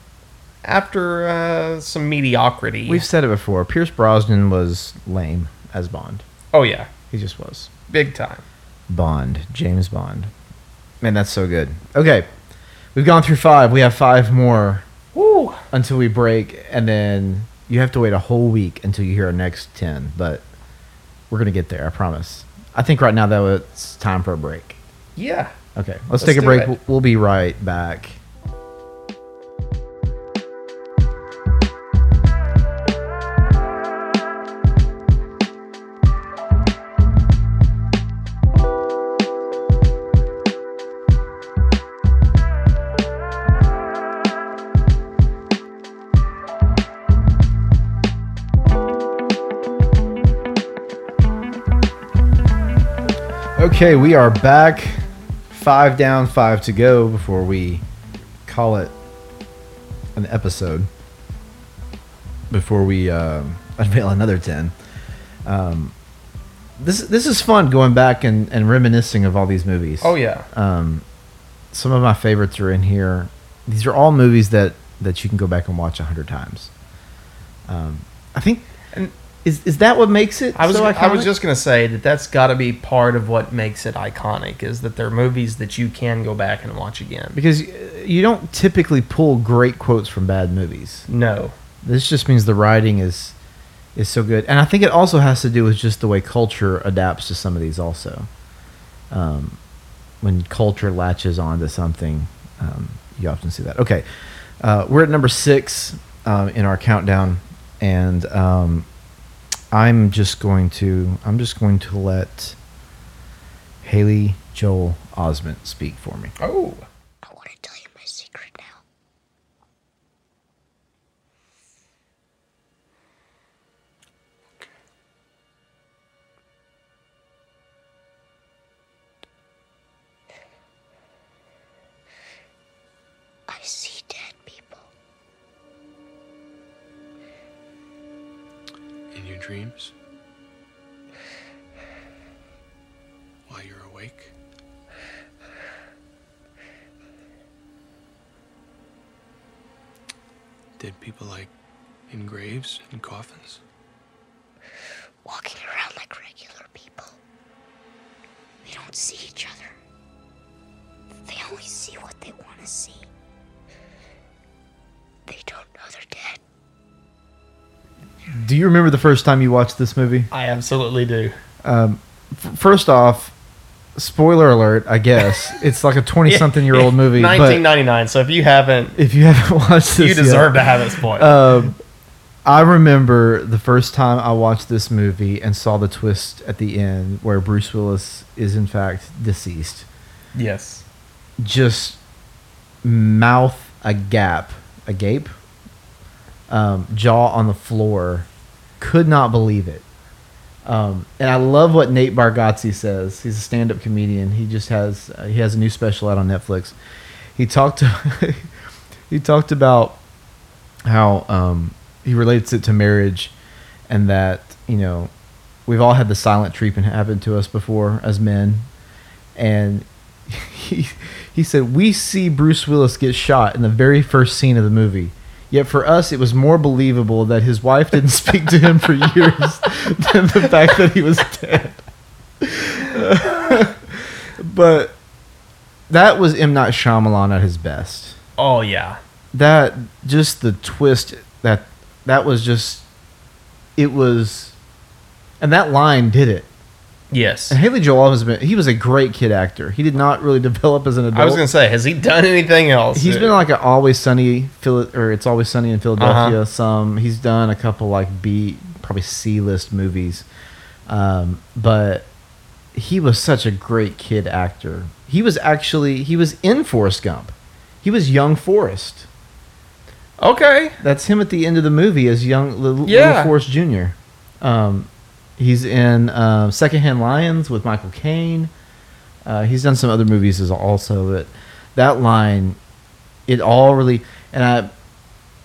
after uh, some mediocrity. We've said it before. Pierce Brosnan was lame as Bond. oh yeah, He just was. big time. Bond, James Bond. Man, that's so good. Okay. We've gone through five. We have five more Woo! until we break, and then you have to wait a whole week until you hear our next ten. But we're gonna get there, I promise. I think right now though it's time for a break. Yeah. Okay, let's, Let's take a do break. it. We'll- We'll be right back. Okay, we are back. Five down, five to go before we call it an episode. Before we um, unveil another ten. Um, this this is fun going back and, and reminiscing of all these movies. Oh yeah. Um, some of my favorites are in here. These are all movies that that you can go back and watch a hundred times. Um, I think And- is is that what makes it? I was so I was iconic? just gonna say that that's got to be part of what makes it iconic is that they're movies that you can go back and watch again. because y- you don't typically pull great quotes from bad movies. No. This just means the writing is is so good, and I think it also has to do with just the way culture adapts to some of these. Also, um, when culture latches onto something, um, you often see that. Okay, uh, we're at number six um, in our countdown, and um, I'm just going to I'm just going to let Haley Joel Osment speak for me. Oh. I want to tell you my secret now. I see dead people. In your dreams? While you're awake? Dead people like in graves and coffins? Walking around like regular people. They don't see each other. They only see what they want to see. They don't know they're dead. Do you remember the first time you watched this movie? I absolutely do. Um, f- first off, spoiler alert. I guess it's like a twenty-something-year-old movie. but Nineteen ninety nine. So if you haven't, if you haven't watched this, you deserve yet- to have it spoiled. Um, I remember the first time I watched this movie and saw the twist at the end where Bruce Willis is in fact deceased. yes. Just mouth a gap, a gape, um, jaw on the floor. Could not believe it. Um, and I love what Nate Bargatze says. He's a stand-up comedian. He just has uh, he has a new special out on Netflix. He talked he talked about how um, he relates it to marriage, and that you know we've all had the silent treatment happen to us before as men, and he he said we see Bruce Willis get shot in the very first scene of the movie. Yet for us, it was more believable that his wife didn't speak to him for years than the fact that he was dead. but that was M. Night Shyamalan at his best Oh yeah. that just the twist that that was just it was and that line did it Yes. and haley joel osment he was a great kid actor he did not really develop as an adult I was gonna say, has he done anything else? He's been like an always sunny Phil- or it's always sunny in philadelphia Uh-huh. some he's done a couple like b probably c list movies um, but he was such a great kid actor he was actually he was in forrest gump he was young forrest okay. that's him at the end of the movie as young little, Yeah. little Forrest Jr. Um, he's in uh, Secondhand Lions with Michael Caine. Uh, he's done some other movies as also, but that line, it all really. And I,